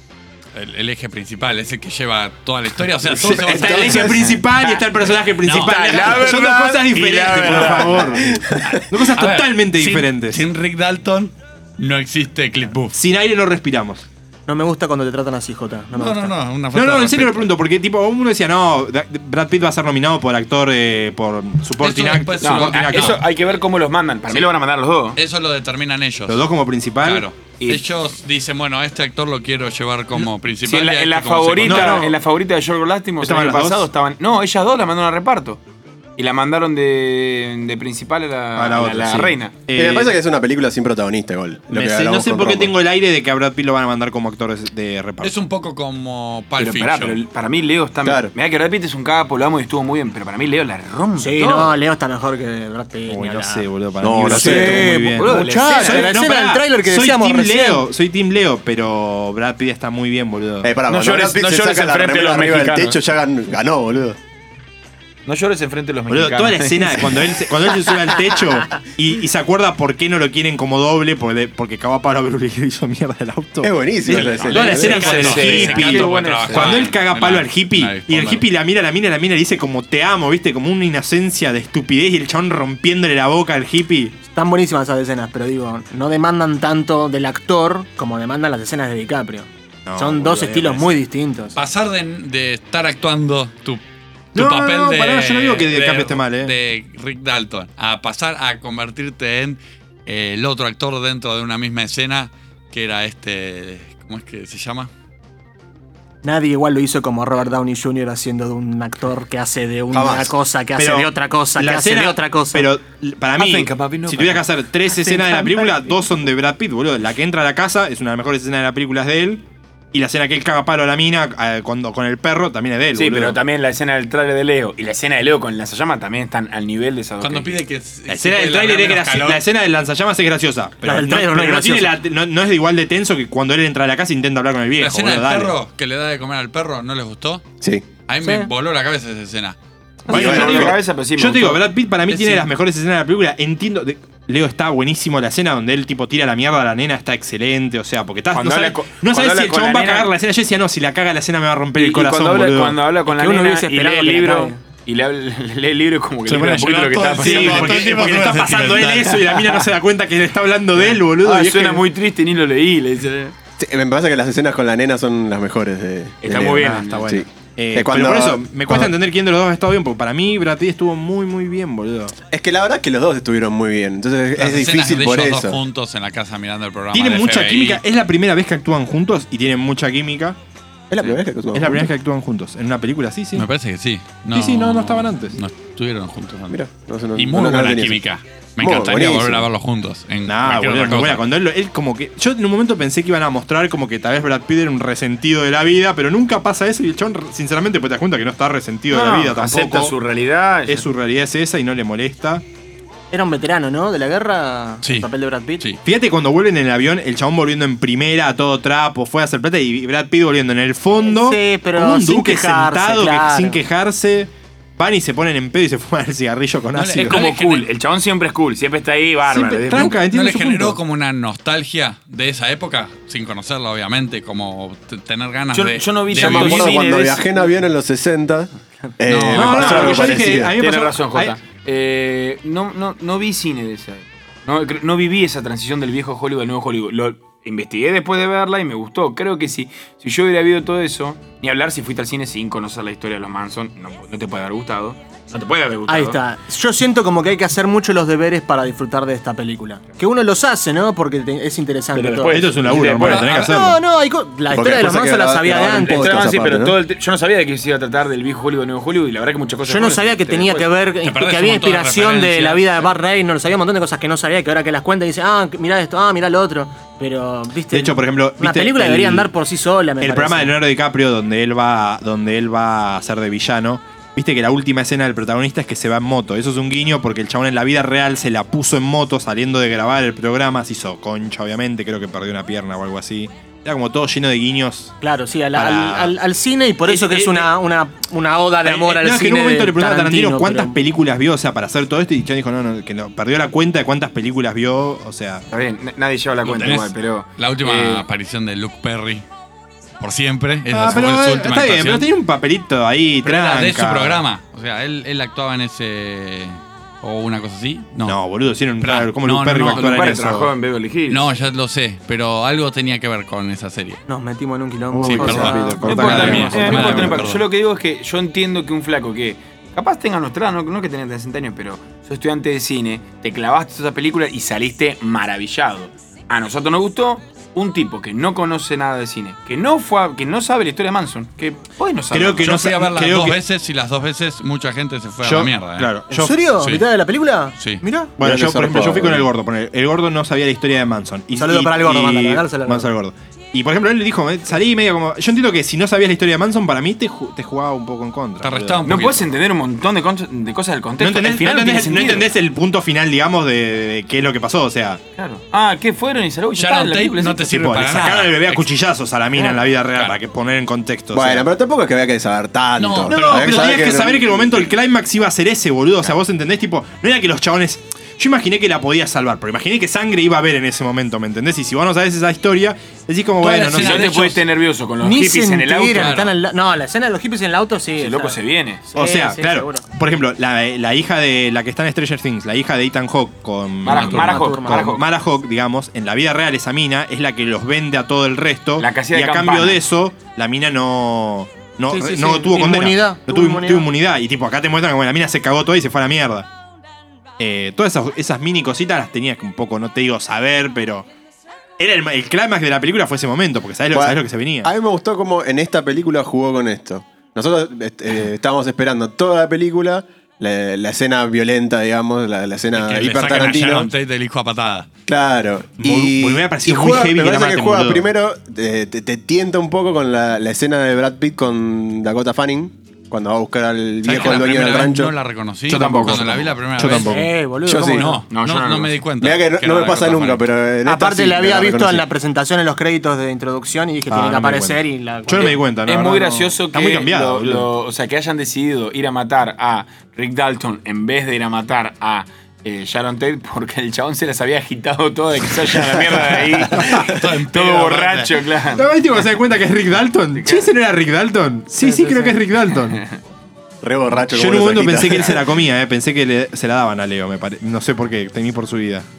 El, el eje principal, es el que lleva toda la historia. O sea, todo se va a Está el eje principal y está el personaje principal. No, la Son dos verdad cosas y la diferentes, por verdad. favor. Dos cosas A ver, totalmente sin- diferentes. Sin, Sin Rick Dalton no existe Clip Booth. aire no respiramos. No me gusta cuando te tratan así, Jota. No, me No, gusta. no, no, una No, falta no, de en respeto. serio lo pregunto, porque tipo, uno decía, no, Da- Brad Pitt va a ser nominado por actor, eh, por supporting Eso act- después- No, supporting a- actor. eso hay que ver cómo los mandan. Para mí lo van a mandar los dos. Eso lo determinan ellos. Los dos como principal. Claro. Y- Ellos dicen, bueno, a este actor lo quiero llevar como Sí, principal. en, y la, a en este la como favorita, No, no. en la favorita de George Golastimos el ¿Estaban año las pasado dos? estaban. No, ellas dos la mandaron a reparto. Y la mandaron de, de principal a la, A la a otra, la sí. reina. Eh, Eh, me parece que es una película sin protagonista, igual. lo me que sé- no hablamos sé con por qué Romo. tengo el aire de que a Brad Pitt lo van a mandar como actor de reparto. secundario. Es un poco como Pulp Pero, pará, Fiction. pero para mí Leo está. Claro. Mirá que Brad Pitt es un capo, lo amo y estuvo muy bien. Pero para mí Leo la rompe. Sí, todo. no, Leo está mejor que Brad Pitt. Uy, ni no hablar. sé, boludo, para No, mí. no Brad Pitt sé, estuvo muy bien. boludo, muchacho, Soy- la no, escena pará, del tráiler que soy decíamos Team recién. Leo, soy Team Leo, pero Brad Pitt está muy bien, boludo. Eh, pará, No cuando llores- Brad Pitt no se llores saca la enfrente de remera los arriba del mexicanos. techo, ya gan- ganó, boludo. No llores enfrente de los Boludo, mexicanos. toda la escena de cuando él se, cuando él se sube al techo y, y se acuerda por qué no lo quieren como doble, porque, porque capaz Pablo Brulio hizo mierda el auto. Es buenísimo esa escena. Toda la escena Sí, con el sí, sí, hippie. sí, Qué sí, buena sí, escena. Ah, Cuando él caga en palo la- al hippie en la- y el hippie la mira, la mira, la mira, la mira y dice como te amo, viste, como una inocencia de estupidez y el chabón rompiéndole la boca al hippie. Están buenísimas esas escenas, pero digo, no demandan tanto del actor como demandan las escenas de DiCaprio. No, Son boludo, dos me estilos parece. muy distintos. Pasar de, de estar actuando tu, tu No, papel no, no, de. pará, yo no digo que DiCaprio esté mal, eh. De Rick Dalton. A pasar a convertirte en eh, el otro actor dentro de una misma escena, que era este. ¿Cómo es que se llama? Nadie igual lo hizo como Robert Downey Jr. haciendo de un actor que hace de una Jamás. cosa, que hace Pero de otra cosa, que la hace escena- de otra cosa. Pero l- para mí, I think I'm happy, no, si tuviera que para- hacer tres escenas de la película, dos son de Brad Pitt, boludo. La que entra a la casa es una de las mejores escenas de la película, es de él. Y la escena que él caga palo a la mina eh, cuando, con el perro también es de él, Sí, boludo. pero también la escena del trailer de Leo y la escena de Leo con la llama también están al nivel de esa Cuando pide que. se- La escena se del puede tráiler es largar menos graciosa. calor. La escena del lanzallamas es graciosa. Pero, no, del tráiler no es pero no tiene graciosa. la- no- no es igual de tenso que cuando él entra a la casa e intenta hablar con el viejo. La escena del boludo, dale. perro que le da de comer al perro, ¿no les gustó? Sí. A mí me voló la cabeza esa escena. Bueno, Sí, yo bueno, digo, la cabeza, pero sí me yo te digo, gustó. Brad Pitt para mí Sí, tiene sí. las mejores escenas de la película. Entiendo. de- Leo está buenísimo la escena donde él tipo tira la mierda a la nena, está excelente. O sea, porque estás. Cuando no habla sabes, con- no cuando sabes habla si el con chabón va la a cagar nena- la escena. Yo decía, no, si la caga la escena me va a romper Y- el y cuando corazón, habla, boludo. cuando habla con Es la que uno nena hubiese y lee esperado el que la libro cague. y le habla- lee el libro como que Se le pone libra a un poquito llorar lo que está todo el Sí, tiempo, pasando. todo el porque, tiempo porque le con está una pasando él sentimental. eso y la mina no se da cuenta que le está hablando de él, boludo. Ah, y es suena que- muy triste, ni lo leí, le dice. Sí, Me parece que las escenas con la nena son las mejores de. Está de muy Leo. bien, Sí. está bueno. Eh, Eh, pero cuando- por eso, me cuesta cuando- entender quién de los dos ha estado bien, porque para mí Brad Pitt estuvo muy, muy bien, boludo. Es que la verdad es que los dos estuvieron muy bien. Entonces Las es escenas difícil de por ellos dos eso. juntos en la casa mirando el programa. Tienen de mucha FBI. química, es la primera vez que actúan juntos y tienen mucha química. Es la primera vez que Es la primera vez que actúan juntos. En una película, sí, sí. Me parece que sí. Sí, sí, no, no estaban antes. No estuvieron juntos antes. Mira, no sé, no- y no- muy no- no buena tenía eso. química. Me Muy encantaría volver buenísimo. a verlos juntos. En Nah, cualquier boludo, otra cosa. buena, cuando él, lo- él como que. Yo en un momento pensé que iban a mostrar como que tal vez Brad Pitt era un resentido de la vida, pero nunca pasa eso y el chon, sinceramente, pues te das cuenta que no está resentido de la vida tampoco. acepta su realidad. es su realidad es esa y no le molesta. Era un veterano, ¿no? De la guerra, Sí. el papel de Brad Pitt. Sí. Fíjate cuando vuelven en el avión, el chabón volviendo en primera a todo trapo, fue a hacer plata y Brad Pitt volviendo en el fondo. Sí, pero como un sin duque quejarse, sentado que- claro. sin quejarse. Van y se ponen en pedo y se fuman el cigarrillo con No le- ácido. es No como le genera- cool. El chabón siempre es cool, siempre está ahí, bárbaro. Siempre Es tranca, ¿No entiendo le su generó punto. como una nostalgia de esa época? Sin conocerla, obviamente, como t- tener ganas Yo- de. yo no vi de Yo me tanto vivir. acuerdo Cine cuando de- viajé en avión en los 60. eh, No, me no, pasó no, algo yo dije- parecido. a mí me Tienes pasó- razón, Jota. Ay. Eh, no, no, no vi cine de esa. No, cre- no viví esa transición del viejo Hollywood al nuevo Hollywood. Lo investigué después de verla y me gustó. Creo que sí. Si yo hubiera habido todo eso, ni hablar si fuiste al cine sin conocer la historia de los Manson, no, no te puede haber gustado. No te puede haber gustado. Ahí está. Yo siento como que hay que hacer mucho los deberes para disfrutar de esta película. Que uno los hace, ¿no? Porque te- es interesante Pero todo. Ah, Esto después- es un laburo, Después- Ah, hermano, tenés que hacerlo. No, no, hay co- la Porque historia de después los se Manson la queda- sabía de queda- antes. Podcast Estaban así, aparte, pero ¿no? todo el te- yo no sabía de que se iba a tratar del viejo Hollywood al nuevo Hollywood y la verdad que Pues muchas cosas. Yo no fueron- sabía que te- tenía que después- ver, perdés que un había montón de inspiración de, referencias. la vida de Bart Reynolds, sabía un montón de cosas que no sabía, que ahora que las cuenta dice, ah, mirá esto, ah, mirá lo otro. Pero, viste. De hecho, por ejemplo, Una ¿viste película el- debería andar por sí sola, El me programa de parece. Leonardo DiCaprio, donde él va, donde él va a ser de villano. Viste que la última escena del protagonista es que se va en moto. Eso es un guiño porque el chabón en la vida real se la puso en moto saliendo de grabar el programa. Se hizo concha, obviamente. Creo que perdió una pierna o algo así. Era como todo lleno de guiños. Claro, sí, al, al- Para- al- al cine y por eso Es- que es es- una, una, una oda de amor Eh, al no, es que en cine. un momento de le preguntaron a Tarantino cuántas pero- películas vio, o sea, para hacer todo esto. Y el chabón dijo, no, no, que no, perdió la cuenta de cuántas películas vio. O sea, Está bien, na- nadie lleva la Lo cuenta tenés. igual, pero. La última eh, aparición de Luke Perry. Por siempre. Esa Ah, fue su eh, última está bien, actuación. pero tenía un papelito ahí, Pero era de su tranca. programa. O sea, él, él actuaba en ese. O una cosa así. No. No, boludo, hicieron un Pará, raro. ¿Cómo no, Luke Perry no, va a no, actuar Luke en Bueno, eso? trabajó en Beverly Hills. No, ya lo sé. Pero algo tenía que ver con esa serie. Nos metimos en un quilombo. Sí, o sea, perdón. Pito, No corta importa, la mía, corta no importa, no la importa, mía, no importa. perdón. Yo lo que digo es que yo entiendo que un flaco que capaz tenga nuestra edad, no, no que tenga 60 años, pero sos estudiante de cine, te clavaste esa película y saliste maravillado. A nosotros nos gustó un tipo que no conoce nada de cine, que no fue, a- que no sabe la historia de Manson, que hoy no sabe. Creo que Yo no fui sa- a verla creo dos que- veces y las dos veces mucha gente se fue a Yo- la mierda. ¿eh? Claro, ¿En yo- serio? sí. ¿Mitad de la película? Sí. Mirá. Bueno, Mirá yo, que por ejemplo, zarpado, yo fui con el boludo. gordo. ponele. El gordo no sabía la historia de Manson. Y, Saludo para el gordo, mándale, mandalo mandárselo al al gordo. Y por ejemplo, él le dijo, eh, salí medio como. Yo entiendo que si no sabías la historia de Manson, para mí te, ju- te jugaba un poco en contra. Te boludo. arrestaban. no porque- puedes entender un montón de, con- de cosas del No contexto. entendés, El final no no entendés- tiene no sentido. entendés el punto final, digamos, de, de qué es lo que pasó. O sea, Claro. Ah, ¿qué fueron? Y salud, ya, está, Sharon la Tate película no es- te sirve tipo, para le sacaron nada. el bebé a cuchillazos a la mina en la vida real Claro. para que poner en contexto. o sea. Bueno, pero tampoco es que había que saber tanto. No, No, Había pero tenías que saber que el no- momento del climax iba a ser ese, boludo. O sea, vos entendés, tipo, no era que los chabones. Yo imaginé que la podías salvar, pero imaginé que sangre iba a haber en ese momento, ¿me entendés? Y si vos no sabés esa historia, decís como, Toda bueno, la no escena No sé. de- te ellos- puedes estar nervioso con los Ni hippies se en el auto. enteran, están claro. al la- No, la escena de los hippies en el auto sí. El o loco sea, se viene. O Sí, sea, sí, claro. seguro. Por ejemplo, la, la hija de la que está en Stranger Things, la hija de Ethan Hawke con Mara- con- Mara Hawke, con Mara Hawke. Mara Hawke, digamos, en la vida real esa mina es la que los vende a todo el resto. La que hacía y de a cambio campana. de eso, la mina no. No, Sí, sí, no sí. tuvo condena. Inmunidad. No Tuvo tuvo, inmunidad. tuvo inmunidad. Y tipo, acá te muestran que bueno, la mina se cagó toda y se fue a la mierda. Eh, todas esas, esas mini cositas las tenías que un poco, no te digo saber, pero. Era el, el clímax de la película fue ese momento, porque sabés lo, Bueno, sabés lo que se venía. A mí me gustó como en esta película jugó con esto. Nosotros este, eh, estábamos esperando toda la película, la, la escena violenta, digamos, la, la escena Que le hiper sacan a Tarantino. Sharon Tate el hijo a patada. Claro. Muy- Y, muy- me hubiera parecido y muy juega- heavy me que la parece que maten, juega boludo. primero, eh, te, te tienta un poco con la, la escena de Brad Pitt con Dakota Fanning, cuando va a buscar al ¿Sabes viejo que la al dueño primera del vez rancho. no la reconocí? Yo tampoco. Cuando la vi la primera Yo vez. tampoco. Eh, boludo, Yo ¿cómo sí. No, no, No, yo no, no me lo- di cuenta. Mirá que no, Que no era me pasa Dakota nunca, Fanning. pero en esta Aparte sí la había la visto en reconocí. la presentación, en los créditos de introducción y dije Ah, tiene no me que di aparecer y cuenta. la... Yo no me di cuenta, ¿no? es la muy verdad, no. gracioso Está que, muy cambiado, lo- boludo. lo- o sea, que hayan decidido ir a matar a Rick Dalton en vez de ir a matar a eh, Sharon Tate porque el chabón se las había agitado todo de que se haya la mierda de ahí. Todo en pedo, todo borracho, No, claro. ¿viste cuando se da cuenta que es Rick Dalton? Sí, ese no era Rick Dalton. Sí, sí, creo que es Rick Dalton. Re borracho. Yo como en un los momento ojitos. pensé que él se la comía, eh. pensé que le- se la daban a Leo, me pare- no sé por qué, temí por su vida.